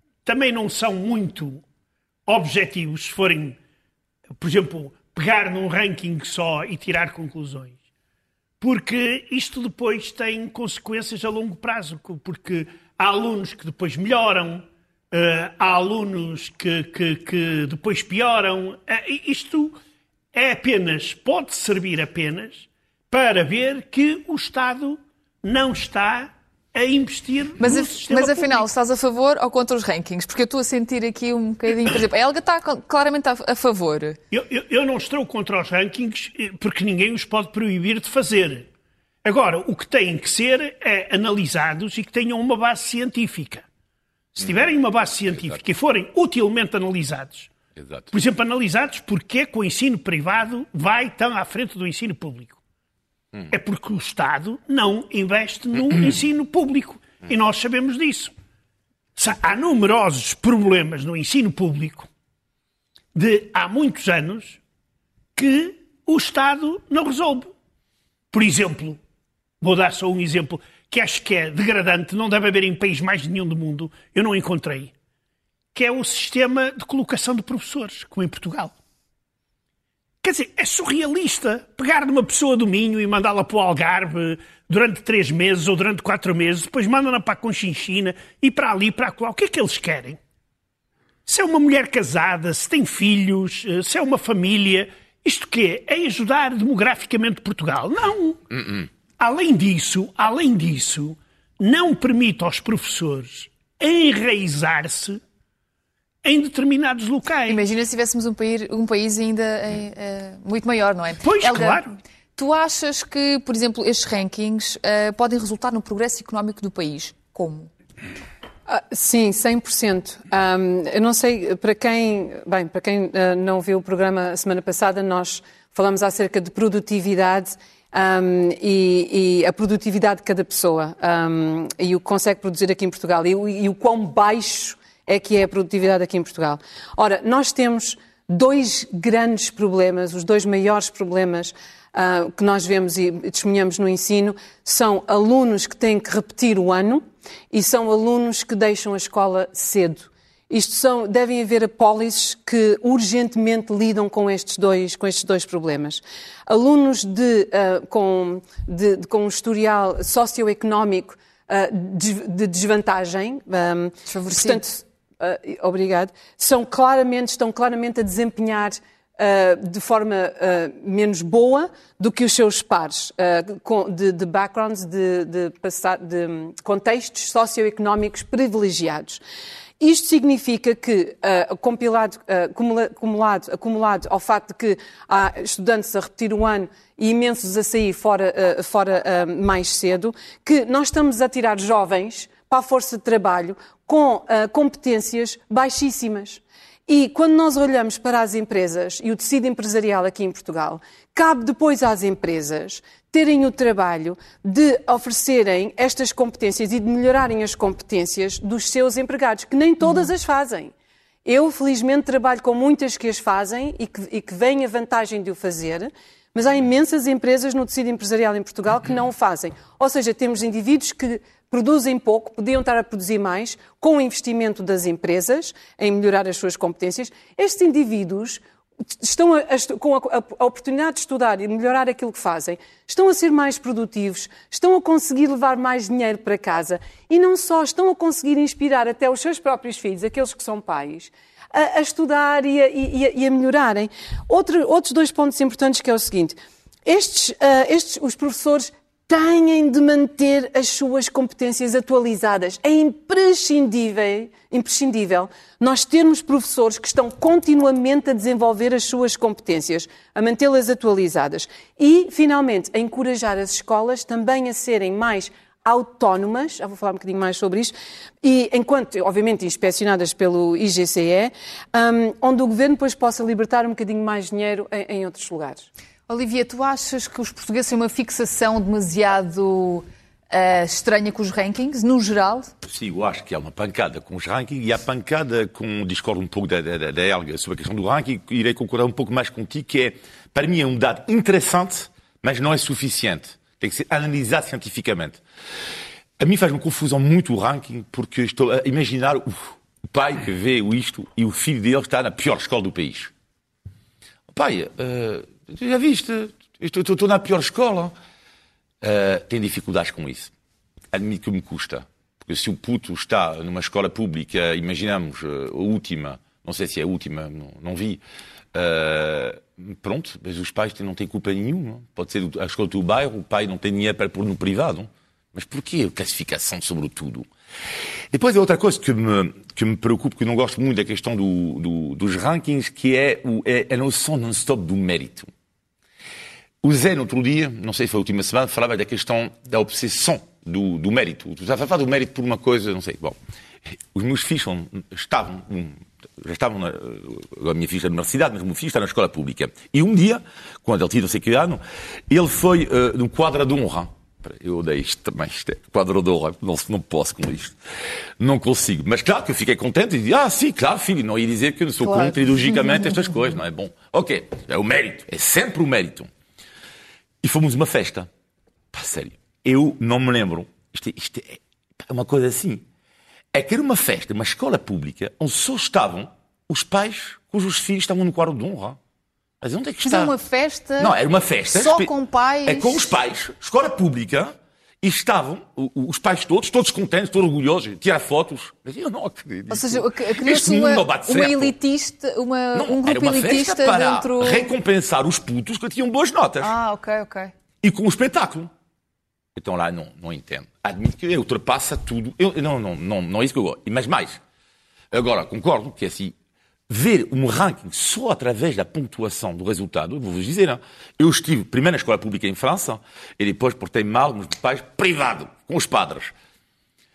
também não são muito objetivos se forem, por exemplo, pegar num ranking só e tirar conclusões. Porque isto depois tem consequências a longo prazo, porque há alunos que depois melhoram, eh, há alunos que, que, que depois pioram. Eh, isto é apenas, pode servir apenas para ver que o Estado não está a investir mas, no Mas afinal, público. estás a favor ou contra os rankings? Porque eu estou a sentir aqui um bocadinho... Por exemplo, a Helga está claramente a, a favor. Eu, eu, eu, não estou contra os rankings eh, porque ninguém os pode proibir de fazer. Agora, o que têm que ser é analisados e que tenham uma base científica. Se tiverem uma base científica Exato. e forem utilmente analisados, Exato. por exemplo, analisados porque é que o ensino privado vai tão à frente do ensino público Hum. É porque o Estado não investe no hum. ensino público. E nós sabemos disso. Há numerosos problemas no ensino público de há muitos anos que o Estado não resolve. Por exemplo, vou dar só um exemplo que acho que é degradante, não deve haver em país mais nenhum do mundo, eu não encontrei, que é o sistema de colocação de professores, como em Portugal. Quer dizer, é surrealista pegar numa pessoa do Minho e mandá-la para o Algarve durante três meses ou durante quatro meses, depois mandam-na para a Conchinchina e para ali, para lá. O que é que eles querem? Se é uma mulher casada, se tem filhos, eh, se é uma família, isto quê? É ajudar demograficamente Portugal? Não. Uh -uh. Além disso, além disso, não permite aos professores enraizar-se em determinados locais. Imagina se tivéssemos um país, um país ainda uh, muito maior, não é? Pois, Helga, claro. Tu achas que, por exemplo, estes rankings uh, podem resultar no progresso económico do país? Como? Uh, sim, 100%. Um, eu não sei, para quem, bem, para quem uh, não viu o programa semana passada, nós falamos acerca de produtividade um, e, e, a produtividade de cada pessoa um, e o que consegue produzir aqui em Portugal e, e o quão baixo é que é a produtividade aqui em Portugal. Ora, nós temos dois grandes problemas, os dois maiores problemas uh, que nós vemos e testemunhamos no ensino são alunos que têm que repetir o ano e são alunos que deixam a escola cedo. Isto são, devem haver apólices que urgentemente lidam com estes dois, com estes dois problemas. Alunos de, uh, com, de, de, com um historial socioeconómico uh, de, de, desvantagem, um, portanto, uh, obrigado, são claramente, estão claramente a desempenhar uh, de forma uh, menos boa do que os seus pares, de, de, backgrounds, de, de, de contextos socioeconómicos privilegiados. Isto significa que, uh, compilado, uh, acumula, acumulado, acumulado ao facto de que há estudantes a repetir o ano e imensos a sair fora, uh, fora mais cedo, que nós estamos a tirar jovens para a força de trabalho com competências baixíssimas. E quando nós olhamos para as empresas e o tecido empresarial aqui em Portugal, cabe depois às empresas terem o trabalho de oferecerem estas competências e de melhorarem as competências dos seus empregados, que nem todas uhum. as fazem. Eu, felizmente, trabalho com muitas que as fazem e que, e que veem a vantagem de o fazer, mas há imensas empresas no tecido empresarial em Portugal que não o fazem. Ou seja, temos indivíduos que produzem pouco, podiam estar a produzir mais, com o investimento das empresas em melhorar as suas competências. Estes indivíduos estão a, a, com a, a, oportunidade de estudar e melhorar aquilo que fazem, estão a ser mais produtivos, estão a conseguir levar mais dinheiro para casa e não só estão a conseguir inspirar até os seus próprios filhos, aqueles que são pais, a, estudar e, e, e a, melhorarem. Outro, outros dois pontos importantes que é o seguinte: estes, uh, estes os professores têm de manter as suas competências atualizadas. É imprescindível, imprescindível nós termos professores que estão continuamente a desenvolver as suas competências, a mantê-las atualizadas. E, finalmente, a encorajar as escolas também a serem mais autónomas, já vou falar um bocadinho mais sobre isto, e enquanto, obviamente, inspecionadas pelo IGCE, um, onde o governo depois possa libertar um bocadinho mais dinheiro em, em outros lugares. Olivia, tu achas que os portugueses têm uma fixação demasiado uh, estranha com os rankings, no geral? Sim, eu acho que há uma pancada com os rankings e há pancada com. Discordo um pouco da, da, da Helga sobre a questão do ranking, irei concordar um pouco mais contigo, que é, para mim, é um dado interessante, mas não é suficiente. Tem que ser analisado cientificamente. A mim faz-me confusão muito o ranking, porque estou a imaginar o, o pai que vê isto e o filho dele está na pior escola do país. Pai, uh, Tu já viste? Estou na pior escola. Uh, tem dificuldades com isso. Admito que me custa. Porque se o puto está numa escola pública, imaginamos uh, a última, não sei se é a última, não, não vi, uh, pronto, mas os pais não têm culpa nenhuma. Pode ser a escola do bairro, o pai não tem dinheiro para pôr no privado. Mas porquê a classificação sobre tudo? Depois é outra coisa que me, que me preocupa, que não gosto muito da questão do, do, dos rankings, que é, o, é a noção non-stop do mérito. O Zé, no outro dia, não sei se foi a última semana, falava da questão da obsessão do, do mérito. Tu estás a falar do mérito por uma coisa, não sei. Bom, os meus filhos estavam, já estavam na, a minha filha está na universidade, mas o meu filho está na escola pública. E um dia, quando ele tinha não sei que ano, ele foi uh, no quadro de honra. Eu odeio isto também, isto é quadro de honra, não, não posso com isto. Não consigo. Mas claro que eu fiquei contente e disse, ah, sim, claro, filho, não ia dizer que eu sou claro. contra ideologicamente estas coisas, não é bom. Ok, é o mérito, é sempre o mérito. E fomos uma festa. Pá, sério. Eu não me lembro. Isto, é, isto é, é uma coisa assim. É que era uma festa, uma escola pública, onde só estavam os pais cujos filhos estavam no quadro de honra. Mas onde é que está? Mas é uma festa. Não, era uma festa. Só com pais. É com os pais, escola pública, e estavam os pais todos, todos contentes, todos orgulhosos, tirar fotos. Mas eu não acredito. Ou seja, criou-se uma, uma elitista, uma, não, um grupo uma elitista para dentro... recompensar os putos que tinham boas notas. Ah, ok, ok. E com o espetáculo. Então lá não, não entendo. Admito que ultrapassa tudo. Eu, não, não, não, não é isso que eu gosto. Mas mais. Agora, concordo que assim, ver um ranking só através da pontuação do resultado, vou-vos dizer, hein? eu estive primeiro na escola pública em França e depois portei mal meus pais privado, com os padres.